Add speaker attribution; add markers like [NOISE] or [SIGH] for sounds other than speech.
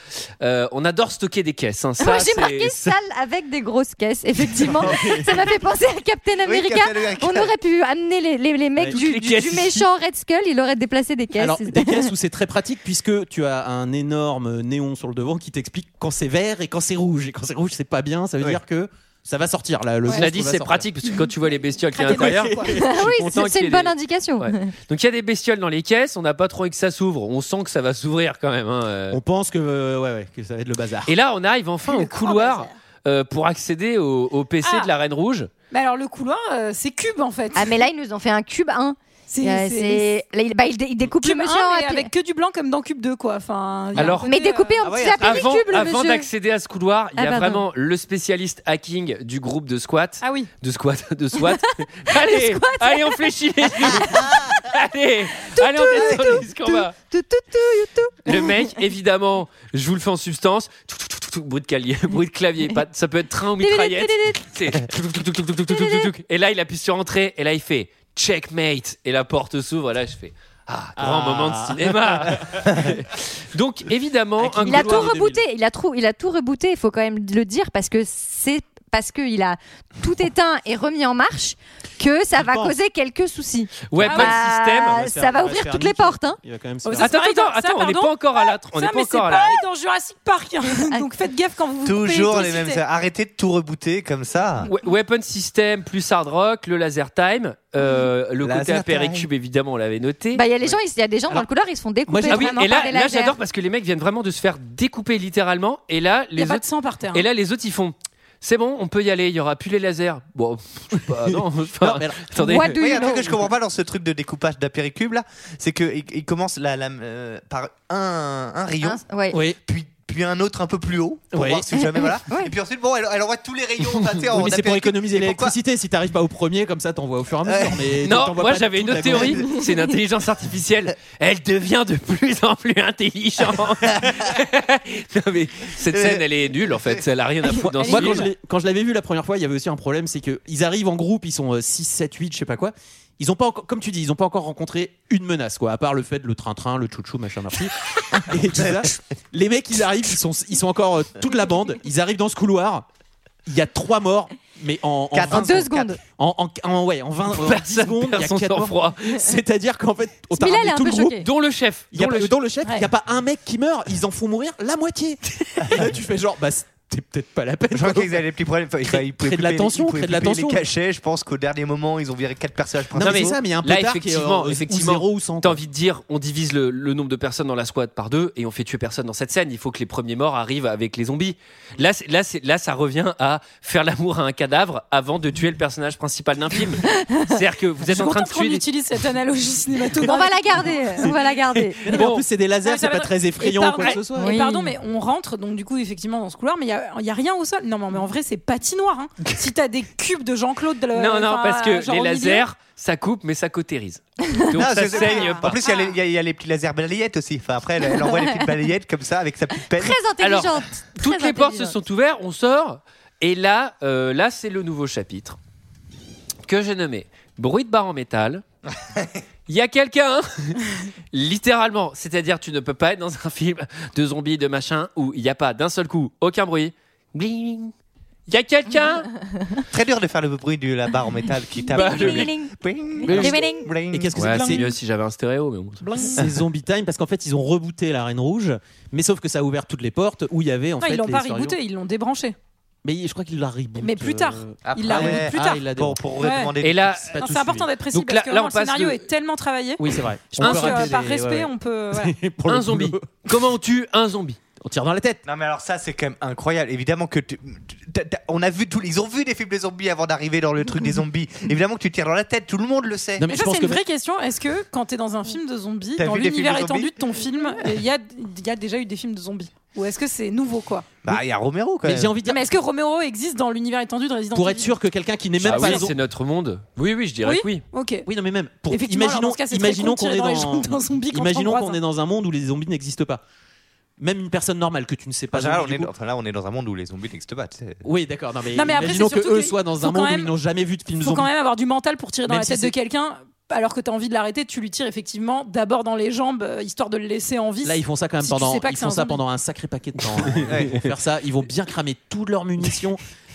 Speaker 1: Euh, on adore stocker des caisses. hein, ça,
Speaker 2: Moi, Ah, j'ai
Speaker 1: c'est-
Speaker 2: marqué
Speaker 1: ça-
Speaker 2: salle avec des grosses caisses,
Speaker 1: [LAUGHS]
Speaker 2: effectivement. ça m'a fait penser à Captain America.
Speaker 1: Captain America.
Speaker 2: On aurait pu amener les, les- les
Speaker 3: Ouais.
Speaker 2: mecs du,
Speaker 3: Toutes les
Speaker 2: du-
Speaker 3: caisses
Speaker 2: du
Speaker 3: ici.
Speaker 2: méchant Red Skull, il aurait déplacé des caisses.
Speaker 3: Alors,
Speaker 2: [LAUGHS]
Speaker 3: des caisses où c'est très pratique puisque tu as un énorme néon sur le devant qui t'explique quand c'est vert et quand c'est rouge. Et quand c'est rouge, c'est pas bien, ça veut dire que ça va sortir. Là, le
Speaker 1: Cela
Speaker 3: monstre
Speaker 1: dit,
Speaker 3: va
Speaker 1: c'est
Speaker 3: sortir.
Speaker 1: pratique parce que quand tu vois les bestioles qui sont à
Speaker 2: Craquer
Speaker 1: l'intérieur,
Speaker 2: des
Speaker 1: je suis
Speaker 2: Ah oui,
Speaker 1: content
Speaker 2: c'est- c'est
Speaker 1: qu'il y
Speaker 2: une
Speaker 1: ait
Speaker 2: bonne
Speaker 1: des-
Speaker 2: indication.
Speaker 1: Donc il y a des bestioles dans les caisses, on n'a pas trop envie que ça s'ouvre. On sent que ça va s'ouvrir quand même. hein, euh.
Speaker 3: On pense que, euh, ouais, ouais, que ça va être le bazar.
Speaker 1: Et là, on arrive enfin au couloir euh, pour accéder au, au PC
Speaker 4: Ah.
Speaker 1: de la Reine Rouge.
Speaker 4: Mais alors le couloir, euh, c'est cube en fait.
Speaker 2: Ah, euh, mais là, ils nous ont fait un cube 1.
Speaker 4: C'est- c'est-
Speaker 2: il, bah, il dé- il découpe
Speaker 4: Cube
Speaker 2: le monsieur
Speaker 4: 1,
Speaker 2: en
Speaker 4: mais
Speaker 2: appli-
Speaker 4: avec que du blanc comme dans cube 2 quoi. Enfin, il y a un
Speaker 1: Alors,
Speaker 4: côté,
Speaker 2: Mais découpé en
Speaker 4: euh,
Speaker 2: petits apéri-
Speaker 1: Ah Avant,
Speaker 2: cube, le
Speaker 1: avant
Speaker 2: monsieur.
Speaker 1: d'accéder à ce couloir, il y
Speaker 2: Ah,
Speaker 1: a
Speaker 2: pardon.
Speaker 1: vraiment le spécialiste hacking du groupe de squat.
Speaker 4: Ah oui.
Speaker 1: De squat, de squat. allez,
Speaker 4: squat.
Speaker 1: allez, on fléchit les genoux. allez, allez, on descend jusqu'en bas. Le mec, évidemment, je vous le fais en substance. Tout, tout, tout, tout, tout, bruit de clavier, bruit de clavier. pas- ça peut être train ou mitraillette.
Speaker 5: [LAUGHS]
Speaker 1: C'est tout, tout, tout, tout, tout, tout, tout, tout, tout, tout. Et là, il appuie sur entrée. Et là, il fait checkmate. Et la porte s'ouvre. Et Là, je fais. Ah, grand
Speaker 3: Ah.
Speaker 1: moment de cinéma. [LAUGHS] Donc évidemment, un
Speaker 2: Il a tout
Speaker 1: couloir-
Speaker 2: rebooté, il a, trou- il a tout rebooté, il faut quand même le dire, parce que c'est parce qu'il a tout éteint et remis en marche que ça va
Speaker 1: pense.
Speaker 2: causer quelques soucis.
Speaker 1: Ouais, pas le système.
Speaker 2: Bah,
Speaker 1: Ouais,
Speaker 2: Ça
Speaker 1: ça
Speaker 2: va
Speaker 1: va
Speaker 2: ouvrir
Speaker 1: faire
Speaker 2: toutes les
Speaker 1: niquer.
Speaker 2: portes. hein.
Speaker 3: Il va quand même se
Speaker 1: Oh,
Speaker 3: faire-
Speaker 1: ça, Attends,
Speaker 4: pareil
Speaker 1: attends,
Speaker 4: dans- Ah. ça,
Speaker 1: attends, on n'est
Speaker 4: pardon.
Speaker 1: pas encore à la. Ah, On n'est
Speaker 4: Ça,
Speaker 1: pas
Speaker 4: mais c'est
Speaker 1: encore à la.
Speaker 4: pareil dans Jurassic Park. hein. Donc faites gaffe quand vous vous
Speaker 5: Toujours
Speaker 4: coupez
Speaker 5: les mêmes.
Speaker 4: électricité.
Speaker 5: Arrêtez de tout rebooter comme ça.
Speaker 1: We- Weapon System plus Hard Rock, le Laser Time, euh, le
Speaker 5: Mm. Laser
Speaker 1: côté
Speaker 5: Time.
Speaker 1: apéricube évidemment, on l'avait noté.
Speaker 2: Bah, Il y a les gens, il y a des gens dans le couloir, ils se font découper.
Speaker 1: ah oui,
Speaker 2: vraiment
Speaker 1: et là,
Speaker 2: par des
Speaker 1: là
Speaker 2: lasers.
Speaker 1: j'adore parce que les mecs viennent vraiment de se faire découper littéralement et là
Speaker 4: Il y
Speaker 1: les
Speaker 4: a pas de
Speaker 1: autres
Speaker 4: sang par terre. hein.
Speaker 1: et là les autres ils font c'est bon, on peut y aller, il y aura plus les lasers. Bon, je sais pas, non, enfin,
Speaker 5: Non, mais alors-
Speaker 1: attendez.
Speaker 5: Moi, il y a un truc que je comprends pas dans ce truc de découpage d'apéricube là, c'est que il, il commence la, la, euh, par un, un rayon,
Speaker 2: Un- Hein? ouais.
Speaker 3: Oui.
Speaker 5: puis puis un autre un peu plus haut pour
Speaker 3: Oui.
Speaker 5: voir si jamais [LAUGHS] voilà.
Speaker 2: Ouais.
Speaker 5: Et puis ensuite bon, elle, elle envoie tous les rayons. enfin,
Speaker 3: [LAUGHS]
Speaker 5: tu
Speaker 3: Oui,
Speaker 5: sais, en
Speaker 3: mais c'est pour
Speaker 5: apéricube.
Speaker 3: économiser
Speaker 5: Mais pourquoi-
Speaker 3: l'électricité. Si t'arrives pas au premier, comme ça, t'envoies au fur et à mesure.
Speaker 1: [LAUGHS]
Speaker 3: Mais
Speaker 1: Non,
Speaker 3: t'envoies
Speaker 1: moi
Speaker 3: pas
Speaker 1: j'avais
Speaker 3: toute
Speaker 1: une autre
Speaker 3: la [LAUGHS]
Speaker 1: théorie,
Speaker 3: grande-
Speaker 1: c'est une intelligence artificielle. Elle devient de plus en plus
Speaker 3: [LAUGHS]
Speaker 1: intelligente. non mais cette scène elle est nulle en fait, elle a rien à foutre dans ce
Speaker 3: Moi, quand
Speaker 1: film.
Speaker 3: je l'ai- quand je l'avais vu la première fois, il y avait aussi un problème, c'est que ils arrivent en groupe, ils sont euh, 6, 7, 8, je sais pas quoi. Ils ont pas encore, comme tu dis, ils ont pas encore rencontré une menace, quoi. À part le fait de le train-train, le chouchou, machin,
Speaker 1: [LAUGHS]
Speaker 3: merci. Et tout ça. Les mecs, ils arrivent, ils sont, ils sont encore euh, toute la bande. Ils arrivent dans ce couloir. Il y a trois morts, mais en, en,
Speaker 5: Quatre.
Speaker 3: 20
Speaker 5: En deux
Speaker 2: secondes.
Speaker 3: En, en- en- ouais, en 20 en 10
Speaker 1: Personne
Speaker 3: secondes, il y a
Speaker 1: perd son
Speaker 3: quatre morts.
Speaker 1: sang-froid.
Speaker 3: C'est-à-dire qu'en fait, on t'a
Speaker 2: Smilet,
Speaker 3: ramené
Speaker 2: elle
Speaker 3: tout
Speaker 2: est un
Speaker 3: le
Speaker 2: peu
Speaker 3: groupe.
Speaker 2: choquée.
Speaker 1: Dont le chef.
Speaker 3: Il y a
Speaker 1: dont
Speaker 3: pas-
Speaker 1: le
Speaker 3: dans le chef, il
Speaker 4: Ouais.
Speaker 3: n'y a pas un mec qui meurt, ils en font mourir la
Speaker 1: [LAUGHS]
Speaker 3: moitié. Et là, tu fais genre, bah, c'était peut-être pas la peine.
Speaker 5: Je crois qu'ils avaient des petits problèmes. Enfin,
Speaker 3: Crée-
Speaker 5: ils pouvaient
Speaker 3: crée de
Speaker 5: plus payer-
Speaker 3: la tension,
Speaker 5: ils pouvaient
Speaker 3: crée de
Speaker 5: plus
Speaker 3: la
Speaker 5: payer
Speaker 3: tension.
Speaker 5: Les cachets, je pense qu'au dernier moment, ils ont viré quatre personnages
Speaker 3: Non, mais,
Speaker 1: mais
Speaker 5: principaux.
Speaker 3: ça, mais il y a un
Speaker 1: Là,
Speaker 3: potard
Speaker 1: effectivement,
Speaker 3: qui est, euh,
Speaker 1: effectivement,
Speaker 3: ou 0 ou
Speaker 1: T'as
Speaker 3: 100. quoi.
Speaker 1: envie de dire, on divise le, le nombre de personnes dans la squad par deux et on fait tuer personne dans cette scène. Il faut que les premiers morts arrivent avec les zombies. Là, c'est- là, c'est- là ça revient à faire l'amour à un cadavre avant de tuer le personnage principal d'un
Speaker 4: [LAUGHS]
Speaker 1: film. C'est-à-dire que vous
Speaker 4: Je
Speaker 1: êtes
Speaker 4: suis
Speaker 1: en train de
Speaker 4: contente qu'on
Speaker 1: tuer. des-
Speaker 4: utilise cette analogie cinématographique.
Speaker 2: On va la garder, on va la garder.
Speaker 1: [LAUGHS]
Speaker 3: Mais En plus, c'est des
Speaker 4: Ah,
Speaker 3: lasers,
Speaker 4: mais ça
Speaker 3: c'est
Speaker 4: va
Speaker 3: pas
Speaker 4: dans-
Speaker 3: très
Speaker 4: Et
Speaker 3: effrayant ou
Speaker 4: pardon-
Speaker 3: quoi que ce soit.
Speaker 4: Et pardon, mais on rentre donc du coup effectivement dans ce couloir, mais il y a il y a rien au sol. Non, mais en vrai, c'est patinoire. Hein. si t'as des cubes de Jean-Claude. le-
Speaker 1: Non, non,
Speaker 4: euh, enfin,
Speaker 1: parce que
Speaker 4: genre
Speaker 1: les
Speaker 4: au milieu.
Speaker 1: lasers, ça coupe, mais ça cautérise.
Speaker 4: [LAUGHS]
Speaker 1: Donc
Speaker 5: Non,
Speaker 1: ça
Speaker 5: c'est- c'est-
Speaker 1: saigne pas.
Speaker 5: En plus, il y a les- il y, a- il y a les petits lasers balayettes aussi. Enfin, après, elle, elle envoie les petites balayettes comme ça avec sa petite pelle.
Speaker 1: Alors, toutes les portes se sont ouvertes, on sort, et là, euh, là c'est le nouveau chapitre que j'ai nommé Bruit de barre en [LAUGHS] métal. Il y a quelqu'un, littéralement, c'est-à-dire tu ne peux pas être dans un film de zombies, de machin, où il n'y a pas d'un seul coup aucun bruit. Bling. Il y a quelqu'un
Speaker 5: Très dur de faire le bruit de la barre en métal qui tape.
Speaker 1: Bah, le-
Speaker 3: Et qu'est-ce que
Speaker 1: Ouais,
Speaker 3: c'est
Speaker 1: c'est
Speaker 3: que
Speaker 1: mieux si j'avais un stéréo, mais bon.
Speaker 3: C'est Zombie Time parce qu'en fait ils ont rebooté la Reine Rouge, mais sauf que ça a ouvert toutes les portes où il y avait en
Speaker 4: Non,
Speaker 3: fait.
Speaker 4: ils l'ont
Speaker 3: les
Speaker 4: pas
Speaker 3: survivants.
Speaker 4: rebooté, ils l'ont débranché.
Speaker 3: Mais je crois qu'il l'a euh, rebooté.
Speaker 4: Mais plus tard. Il l'a rebooté plus tard.
Speaker 3: pour,
Speaker 4: Ouais.
Speaker 1: Et là,
Speaker 4: Non, C'est important d'être précis parce que vraiment, le scénario est tellement travaillé.
Speaker 3: Oui, c'est vrai.
Speaker 4: Je
Speaker 1: On
Speaker 4: pense
Speaker 1: peut
Speaker 4: que
Speaker 1: rappeler
Speaker 4: par
Speaker 1: les-
Speaker 4: respect,
Speaker 1: ouais,
Speaker 3: [LAUGHS]
Speaker 1: ouais.
Speaker 4: on peut. voilà.
Speaker 1: un zombie. Comment on tue un zombie
Speaker 3: On tire dans la tête.
Speaker 5: Non, mais alors ça, c'est quand même incroyable. Évidemment que tu- t'as- t'as- on a vu tous, ils ont vu des films de zombies avant d'arriver dans le truc des zombies. Évidemment que tu tires dans la tête, tout le monde le sait.
Speaker 4: mais ça, c'est une vraie question. Est-ce que quand t'es dans un film de zombies,
Speaker 5: T'as
Speaker 4: dans
Speaker 5: vu des films de
Speaker 4: l'univers
Speaker 5: zombies
Speaker 4: étendu de ton film, il y a, il y a déjà eu des films de zombies Ou est-ce que c'est nouveau quoi
Speaker 5: Bah, il y a Romero quand
Speaker 3: Mais
Speaker 5: même.
Speaker 3: j'ai envie
Speaker 4: Non, Mais est-ce que Romero existe dans l'univers étendu de Resident
Speaker 3: Pour
Speaker 4: Evil
Speaker 3: être sûr que quelqu'un qui n'est
Speaker 4: Bah
Speaker 3: même
Speaker 1: Ah
Speaker 3: pas
Speaker 1: oui,
Speaker 3: zom-
Speaker 1: c'est notre monde. Oui, oui, je dirais
Speaker 4: Oui,
Speaker 1: que oui.
Speaker 4: Ok.
Speaker 3: Oui, non, mais même. Pour,
Speaker 4: Effectivement, alors,
Speaker 3: imaginons
Speaker 4: dans ce cas, c'est très
Speaker 3: imaginons
Speaker 4: con de
Speaker 3: qu'on
Speaker 4: tirer
Speaker 3: est
Speaker 4: dans les
Speaker 3: dans,
Speaker 4: jambes d'un zombie quand on
Speaker 3: imaginons
Speaker 4: croise
Speaker 3: qu'on
Speaker 4: un.
Speaker 3: est dans un monde où les zombies n'existent pas. Même une personne normale que tu ne sais pas.
Speaker 5: En général,
Speaker 3: zombie,
Speaker 5: on
Speaker 3: du coup.
Speaker 5: est, dans- enfin, là, on est dans un monde où les zombies n'existent pas. tu sais.
Speaker 3: Oui, d'accord. Non, mais,
Speaker 4: Non, mais après,
Speaker 3: imaginons
Speaker 4: c'est surtout
Speaker 3: que eux
Speaker 4: que-
Speaker 3: soient dans un
Speaker 4: faut quand
Speaker 3: monde où
Speaker 4: même-
Speaker 3: ils n'ont jamais vu de film
Speaker 4: Faut
Speaker 3: zombie.
Speaker 4: quand même avoir du mental pour tirer dans
Speaker 3: Même
Speaker 4: la
Speaker 3: si
Speaker 4: tête de
Speaker 3: c'est-
Speaker 4: quelqu'un. Alors que t'as envie de l'arrêter, tu lui tires effectivement d'abord dans les jambes, euh, histoire de le laisser en vie.
Speaker 3: Là, ils font ça quand même
Speaker 4: si tu
Speaker 3: pendant,
Speaker 4: sais pas que
Speaker 3: ils
Speaker 4: c'est
Speaker 3: font
Speaker 4: un
Speaker 3: ça
Speaker 4: zombie.
Speaker 3: pendant un sacré paquet de [LAUGHS] temps. Ils vont faire ça, ils vont bien cramer toutes leurs [LAUGHS] munitions.